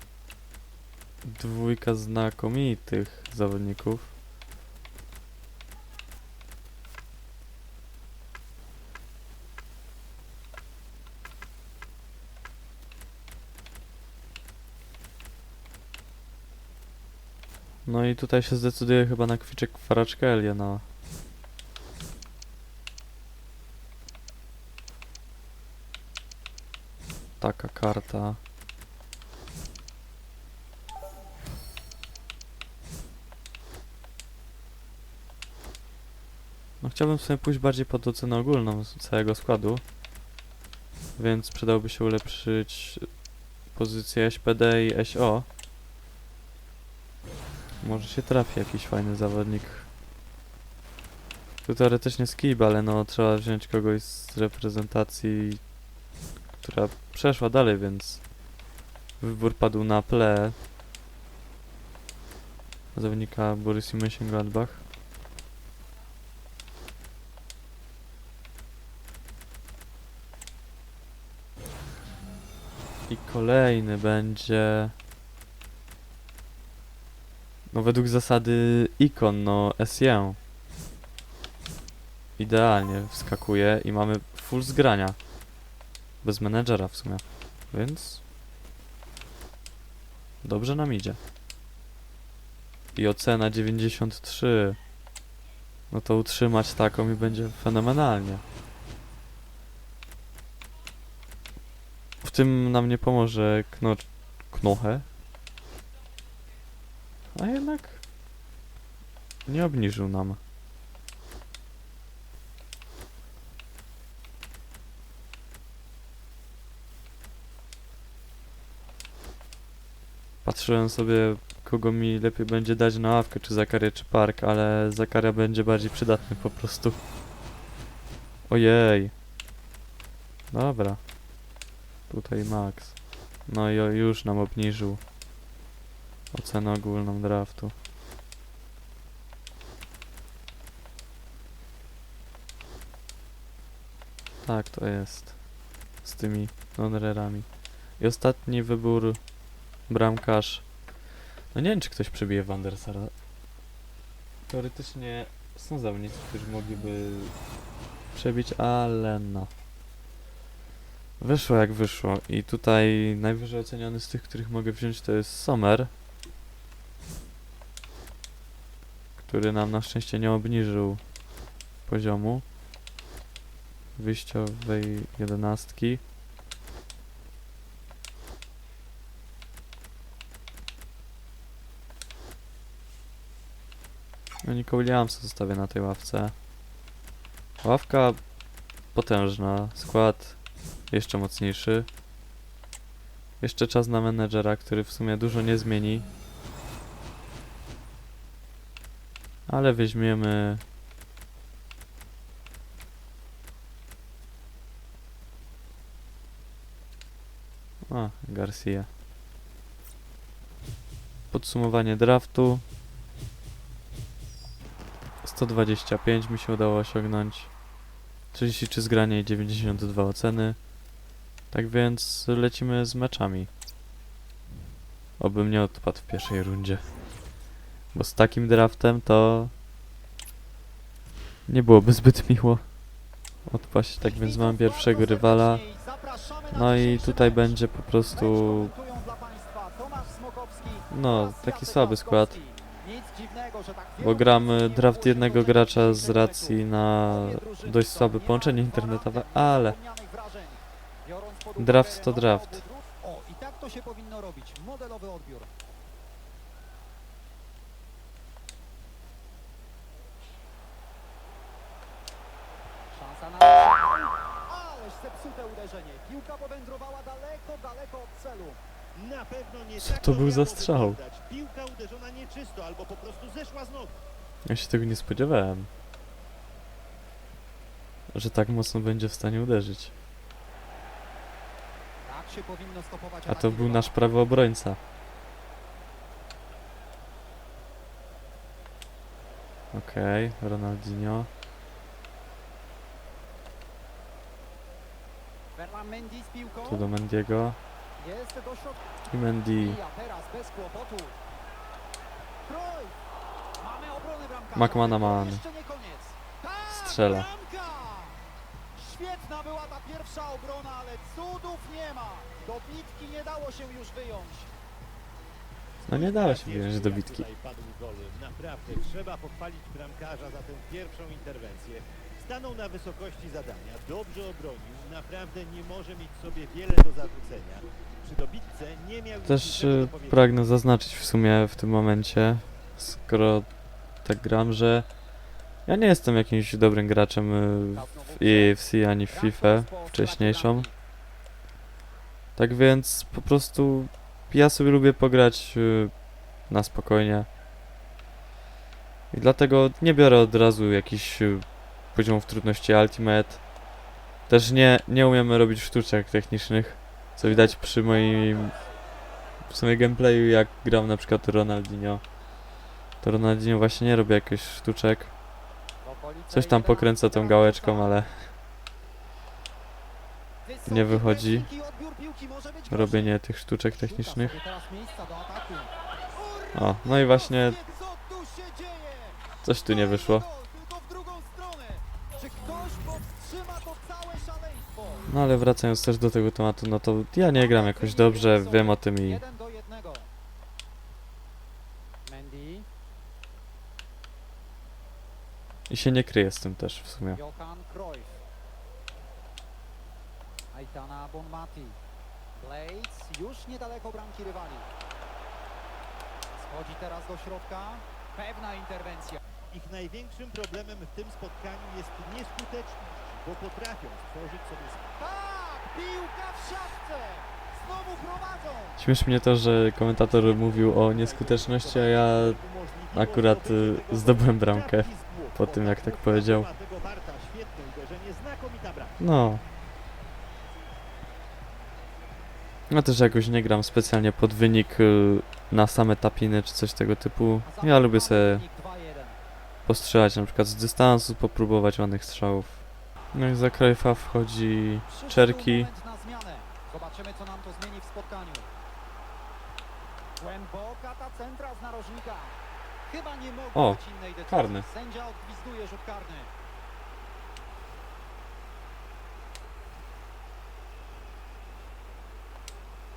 dwójka znakomitych zawodników. No i tutaj się zdecyduję chyba na kwiczek Faraczkelia, no. Taka karta. No chciałbym sobie pójść bardziej pod ocenę ogólną z całego składu. Więc przydałoby się ulepszyć pozycję SPD i SO. Może się trafi jakiś fajny zawodnik. Tu teoretycznie skib, ale no trzeba wziąć kogoś z reprezentacji, która przeszła dalej, więc wybór padł na ple zawodnika Borussii Mönchengladbach. I kolejny będzie... No według zasady ikon, no SE. Idealnie wskakuje i mamy full zgrania. Bez menedżera w sumie. Więc... Dobrze nam idzie. I ocena 93. No to utrzymać taką i będzie fenomenalnie. tym nam nie pomoże kno... knoche. A jednak nie obniżył nam. Patrzyłem sobie, kogo mi lepiej będzie dać na ławkę, czy Zakarię, czy Park, ale Zakaria będzie bardziej przydatny po prostu. Ojej. Dobra. Tutaj Max. No i już nam obniżył ocenę ogólną draftu. Tak, to jest. Z tymi non-rerami. I ostatni wybór bramkarz. No nie wiem, czy ktoś przebije Wandersara. Teoretycznie są zawodnicy, którzy mogliby przebić, ale no. Wyszło jak wyszło i tutaj najwyżej oceniony z tych, których mogę wziąć to jest Sommer. Który nam na szczęście nie obniżył poziomu wyjściowej jedenastki. No Nico Williamsa zostawię na tej ławce. Ławka potężna, skład jeszcze mocniejszy. Jeszcze czas na menedżera, który w sumie dużo nie zmieni. Ale weźmiemy... A, Garcia. Podsumowanie draftu. 125 mi się udało osiągnąć. 33 zgrania i 92 oceny. Tak więc lecimy z meczami. Obym nie odpadł w pierwszej rundzie. Bo z takim draftem to nie byłoby zbyt miło odpaść. Tak więc mam pierwszego rywala. No i tutaj będzie po prostu no, taki słaby skład. Bo gramy draft jednego gracza z racji na dość słabe połączenie internetowe, ale Draft to draft. O, i tak to się powinno robić. Modelowy odbiór. Szansa na... Ależ zepsute uderzenie. Piłka powędrowała daleko, daleko od celu. Na pewno nie Co tak to był za miało strzał? wyglądać. Piłka uderzona nieczysto albo po prostu zeszła z nogi. ja się tego nie spodziewałem. Że tak mocno będzie w stanie uderzyć. Tak się powinno stopować A to ataki był rywala. nasz prawy obrońca. Okej, Ronaldinho. Mendy z piłką. Tu do Mendiego. Jest do środka. I Mendy. A teraz bez kłopotu. Cruyff. Mamy obronę bramkarza. McManaman. To Jeszcze nie koniec. Tak, Strzela. Bramka! Świetna była ta pierwsza obrona, ale cudów nie ma. Do bitki nie dało się już wyjąć. No nie dało się do bitki. tutaj padł gol. Naprawdę trzeba pochwalić bramkarza za tę pierwszą interwencję. Stanął na wysokości zadania, dobrze obronił, naprawdę nie może mieć sobie wiele do zarzucenia. Przy dobitce nie miał Też y, powiedzenia. pragnę zaznaczyć w sumie w tym momencie, skoro tak gram, że ja nie jestem jakimś dobrym graczem y, w EFC ani w FIFA wcześniejszą. Tak więc po prostu ja sobie lubię pograć y, na spokojnie. I dlatego nie biorę od razu jakichś y, poziomów trudności Ultimate. Też nie, nie umiemy robić sztuczek technicznych, co widać przy moim w sumie gameplayu jak gram na przykład Ronaldinho. To Ronaldinho właśnie nie robi jakichś sztuczek. Coś tam pokręca tą gałeczką, ale nie wychodzi. robienie tych sztuczek technicznych. O, no i właśnie coś tu nie wyszło. No ale wracając też do tego tematu, no to ja nie gram jakoś dobrze, wiem o tym i I się nie kryję z tym też w sumie. Johan Cruyff. Aitana Bonmati. Blades już niedaleko bramki rywali. Schodzi teraz do środka. Pewna interwencja. Ich największym problemem w tym spotkaniu jest nieskuteczność, bo potrafią stworzyć sobie Tak! Piłka w siatce! Znowu prowadzą! Śmieszy mnie to, że komentator mówił o nieskuteczności, a ja akurat, y, zdobyłem bramkę po tym, jak tak powiedział. No. No też jakoś nie gram specjalnie pod wynik y, na same tapiny czy coś tego typu. Ja lubię sobie wynik 2-1. postrzelać na przykład z dystansu, popróbować ładnych strzałów. No i za Krajfa wchodzi Czerki. Zobaczymy, co nam to zmieni w spotkaniu. Głęboka ta centra z narożnika. Chyba nie mogło O, być innej decyzji. karny. Sędzia odgwizduje rzut karny.